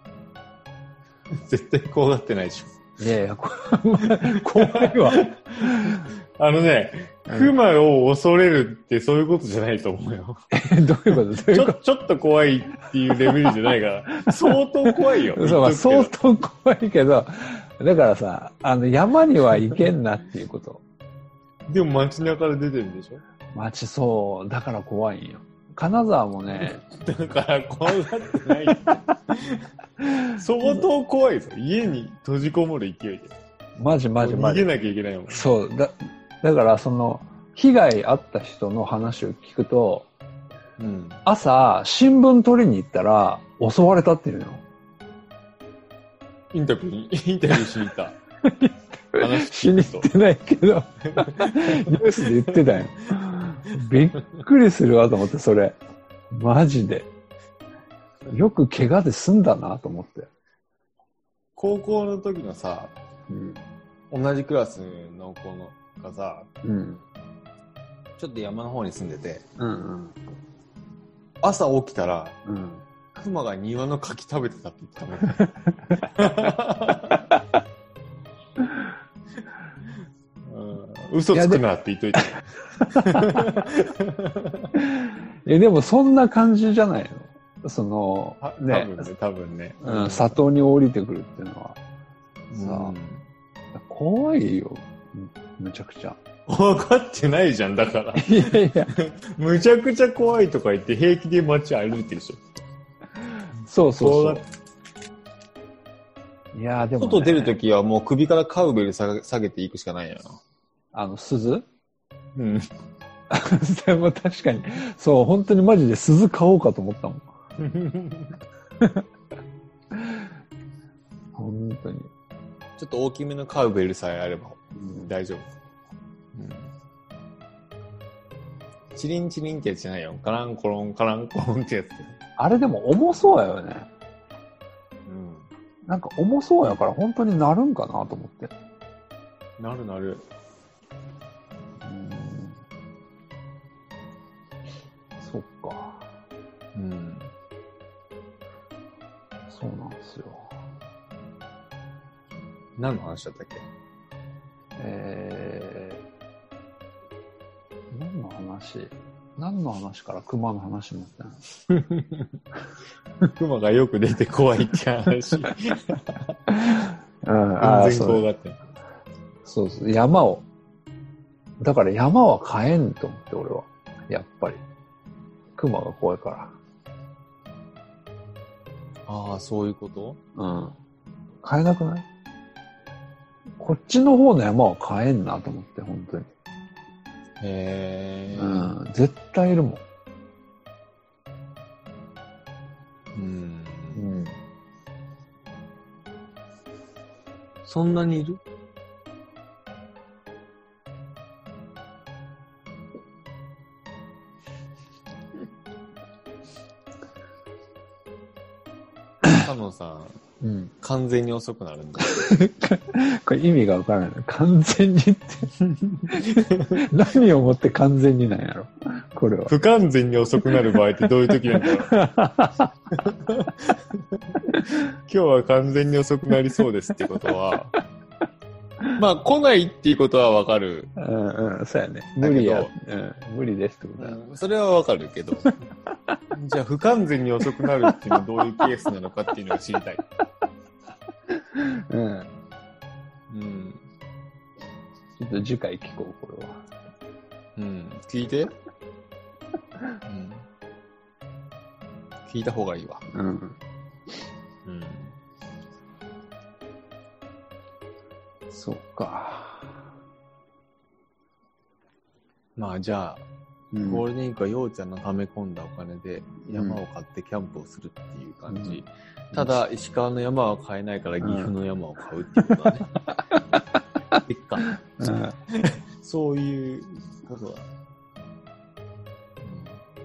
絶対怖がってないでしょ。と。いやいや、こ 怖いわ。あのね、熊を恐れるってそういうことじゃないと思うよ。えどういうことどういちうょこちょっと怖いっていうレベルじゃない から、相当怖いよ。とそうまあ言相っとく当怖いけど、だからさ、あの、山には行けんなっていうこと。けどでも街中で出てるんでしょ街そう、だから怖いんよ。金沢もね、だから怖がってない って。相当怖いぞ。家に閉じこもる勢いで。マジマジマ逃げジ。なきゃいけないもん。そう、だ、だからその、被害あった人の話を聞くと、うん。朝、新聞取りに行ったら、襲われたっていうの。インタビュー、インタビューしに行 った。話死に行ってないけど、ニュースで言ってたんよ。びっくりするわと思って、それ。マジで。よく怪我で済んだなと思って。高校の時のさ、うん。同じクラスの子のがさ、うん。ちょっと山の方に住んでて、うん。朝起きたら、うん。クマが庭の柿食べてたって言ってたもん。うん、嘘つくなって言っといて。え、でもそんな感じじゃないのそのあ、多ね分、ね、多分ね。うん、里に降りてくるっていうのは。ささ怖いよ。うんむちゃくちゃ。分かってないじゃん、だから。いやいや、むちゃくちゃ怖いとか言って平気で街歩いてるでしょ。そうそうこそう。いやーでも、ね、外出るときはもう首からカウベル下げ下げていくしかないよあの、鈴な。うん。でも 確かに、そう、本当にマジで鈴買おうかと思ったもん。本当に。ちょっと大きめのカウベルさえあればうん大丈夫。チリンチリンってやつじゃないよ。カランコロン、カランコロンってやつ。あれでも重そうやよね。うん。なんか重そうやから本当になるんかなと思って。なるなる。うんそっか。うん。そうなんですよ。何の話だったっけ えー、何の話何の話から熊の話になったのクマがよく出て怖いって 話。うん、完ー全怖がって。そうそう、山を。だから山は買えんと思って、俺は。やっぱり。熊が怖いかああ、そういうことら。うん。買えなくないこっちの方の山は買えんなと思って、本当に。へえ。うん。絶対いるもうん。ん。うん。そんなにいる カノンさん、うん。完全に遅くなるんだ。これ意味がわからない。完全に って。何をもって完全になんやろ。これは。不完全に遅くなる場合ってどういう時なんだろ う今日は完全に遅くなりそうですってことは、まあ来ないっていうことはわかる。うんうん、そうやね。だけど無理や。うん。無理ですってことだ。それはわかるけど、じゃあ不完全に遅くなるっていうのはどういうケースなのかっていうのを知りたい。うん。うん。ちょっと次回聞こう、これは。うん。聞いて。うん。聞いた方がいいわ。うん。うん。そうか。まあじゃあ、うんゴールデンウィークはようちゃんの溜め込んだお金で山を買ってキャンプをするっていう感じ。ただ、石川の山は買えないから岐阜の山を買うっていうの はね。でっか。うんそういうことだ。